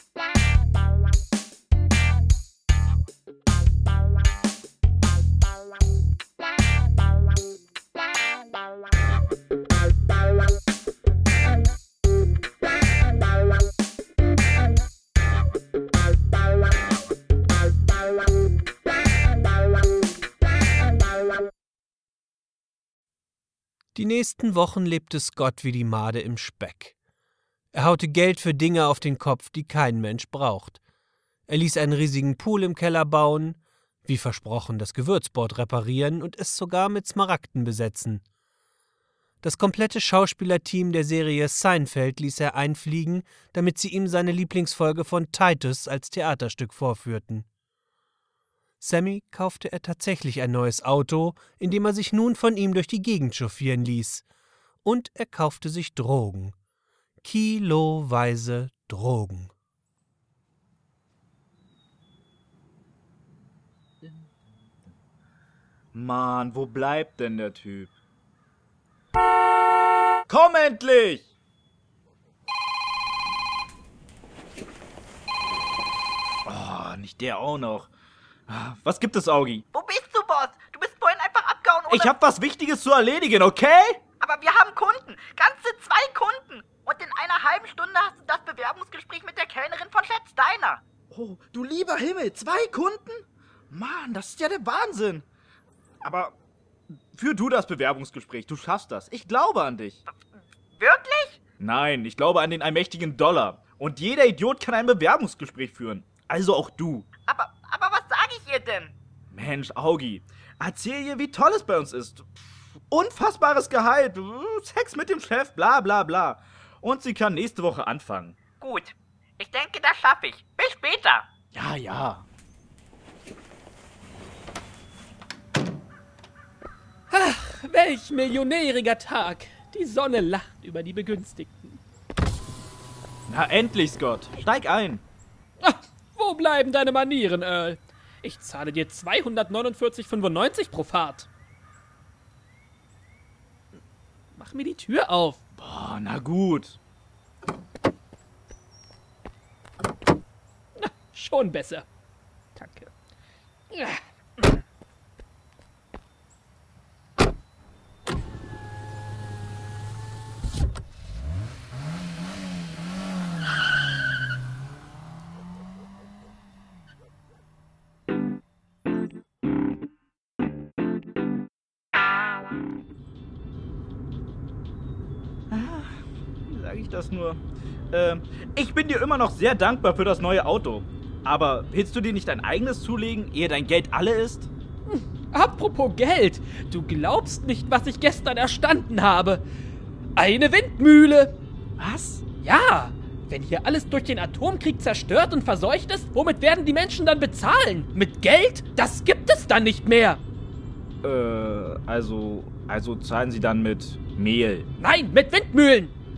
Die nächsten Wochen lebte Scott wie die Made im Speck. Er haute Geld für Dinge auf den Kopf, die kein Mensch braucht. Er ließ einen riesigen Pool im Keller bauen, wie versprochen das Gewürzbord reparieren und es sogar mit Smaragden besetzen. Das komplette Schauspielerteam der Serie Seinfeld ließ er einfliegen, damit sie ihm seine Lieblingsfolge von Titus als Theaterstück vorführten. Sammy kaufte er tatsächlich ein neues Auto, indem er sich nun von ihm durch die Gegend chauffieren ließ. Und er kaufte sich Drogen. Kiloweise Drogen. Mann, wo bleibt denn der Typ? Komm endlich! Oh, nicht der auch noch. Ah, Was gibt es, Augi? Wo bist du, Boss? Du bist vorhin einfach abgehauen, ohne... Ich hab was Wichtiges zu erledigen, okay? Aber wir haben Kunden. Ganze zwei Kunden. Und in einer halben Stunde hast du das Bewerbungsgespräch mit der Kellnerin von Schätz Steiner. Oh, du lieber Himmel, zwei Kunden? Mann, das ist ja der Wahnsinn. Aber führ du das Bewerbungsgespräch, du schaffst das. Ich glaube an dich. Wirklich? Nein, ich glaube an den allmächtigen Dollar. Und jeder Idiot kann ein Bewerbungsgespräch führen. Also auch du. Aber, aber was sage ich ihr denn? Mensch, Augi, erzähl ihr, wie toll es bei uns ist. Unfassbares Gehalt, Sex mit dem Chef, bla bla bla. Und sie kann nächste Woche anfangen. Gut. Ich denke, das schaffe ich. Bis später. Ja, ja. Welch millionäriger Tag! Die Sonne lacht über die Begünstigten. Na endlich, Scott. Steig ein. Ah, wo bleiben deine Manieren, Earl? Ich zahle dir 249,95 pro Fahrt. Mach mir die Tür auf. Boah, Ah, na gut. Schon besser. Danke. Wie sage ich das nur? Ähm, ich bin dir immer noch sehr dankbar für das neue Auto. Aber willst du dir nicht dein eigenes zulegen, ehe dein Geld alle ist? Apropos Geld, du glaubst nicht, was ich gestern erstanden habe. Eine Windmühle. Was? Ja, wenn hier alles durch den Atomkrieg zerstört und verseucht ist, womit werden die Menschen dann bezahlen? Mit Geld? Das gibt es dann nicht mehr. Äh, also, also zahlen sie dann mit Mehl. Nein, mit Windmühlen.